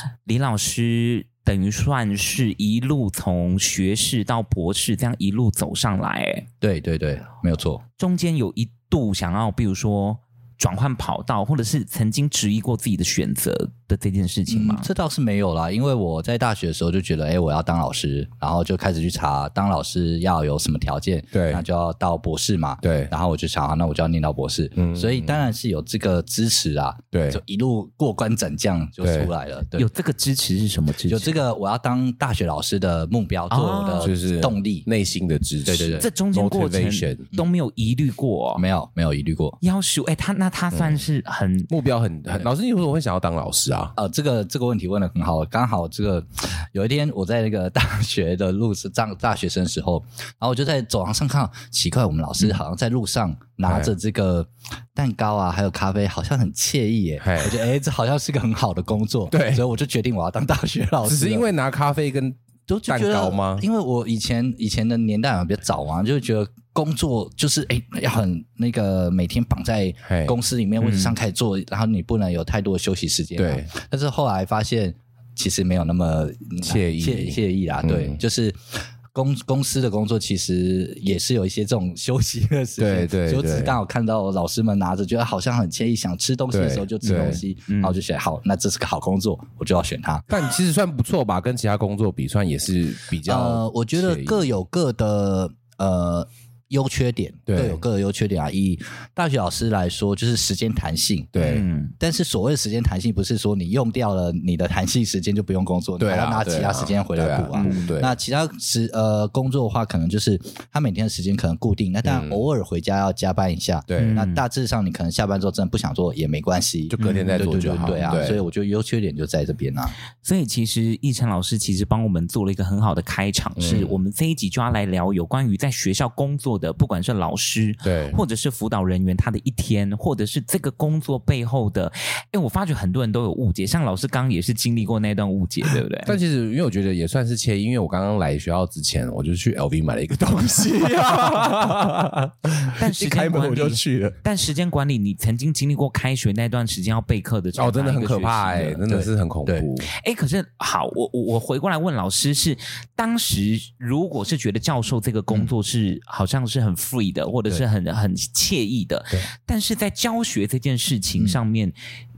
李老师等于算是一路从学士到博士这样一路走上来、哎，对对对，没有错。中间有一度想要，比如说转换跑道，或者是曾经质疑过自己的选择的这件事情吗？嗯这倒是没有啦，因为我在大学的时候就觉得，哎、我要当老师，然后就开始去查当老师要有什么条件，对那就要到博士嘛，对然后我就想，啊那我就要念到博士，嗯所以当然是有这个支持啊，对就一路过关斩将就出来了，对，有这个支持是什么支持？有这个我要当大学老师的目标做我哦就是的动力，内心的支持。对对对嗯这中间过程 motivation 都没有疑虑过、哦，没嗯有没有疑虑过。要求哎，他那他算是很、目标很很，老师，你为什么会想要当老师啊？呃，这个这个问题问的很好，刚好这个有一天我在那个大学的路是上大学生的时候，然后我就在走廊上看到，奇怪，我们老师嗯好像在路上拿着这个蛋糕啊，还有咖啡，好像很惬意耶。嘿我觉得哎，这好像是个很好的工作，对所以我就决定我要当大学老师只了。是因为拿咖啡跟就就蛋觉得糕吗？因为我以前以前的年代嘛比较早嘛，就觉得工作就是哎、要很那个每天绑在嘿公司里面位置上开始做，然后你不能有太多的休息时间。啊对，但是后来发现其实没有那么嗯惬意惬惬意啦。嗯对，就是。公公司的工作其实也是有一些这种休息的时对间，对所以我只对是刚好看到老师们拿着，觉得好像很惬意，想吃东西的时候就吃对东西，嗯然后就选好，那这是个好工作，我就要选它。但其实算不错吧，跟其他工作比，算也是比较惬意。呃，我觉得各有各的呃优缺点，对各有各的优缺点啊。以大学老师来说，就是时间弹性，。对嗯，但是所谓的时间弹性，不是说你用掉了你的弹性时间就不用工作，你对还啊要拿对其他啊时间回来补啊对。啊对那其他时呃工作的话，可能就是他每天的时间可能固定，那当然偶尔回家要加班一下。对那大致上你可能下班之后真的不想做也没关系，就隔天再对做对就对好。对啊，所以我觉得优缺点就在这边啊。所以其实奕晨老师其实帮我们做了一个很好的开场，嗯是我们这一集就要来聊有关于在学校工作的，不管是老师。嗯对或者是辅导人员他的一天，或者是这个工作背后的，哎，我发觉很多人都有误解，像老师刚刚也是经历过那段误解，对不对？ 但其实，因为我觉得也算是惬意，因为我刚刚来学校之前，我就去 LV 买了一个东 西、 但一时开间门管我理就去了。但时间管理，你曾经经历过开学那段时间要备课的哦，真的很可怕哎、哎、真的是很恐怖。哎，可是好，我我我回过来问老师是，当时如果是觉得教授这个嗯工作是、好像是很 free 的，或者是很很惬意的，但是在教学这件事情上面。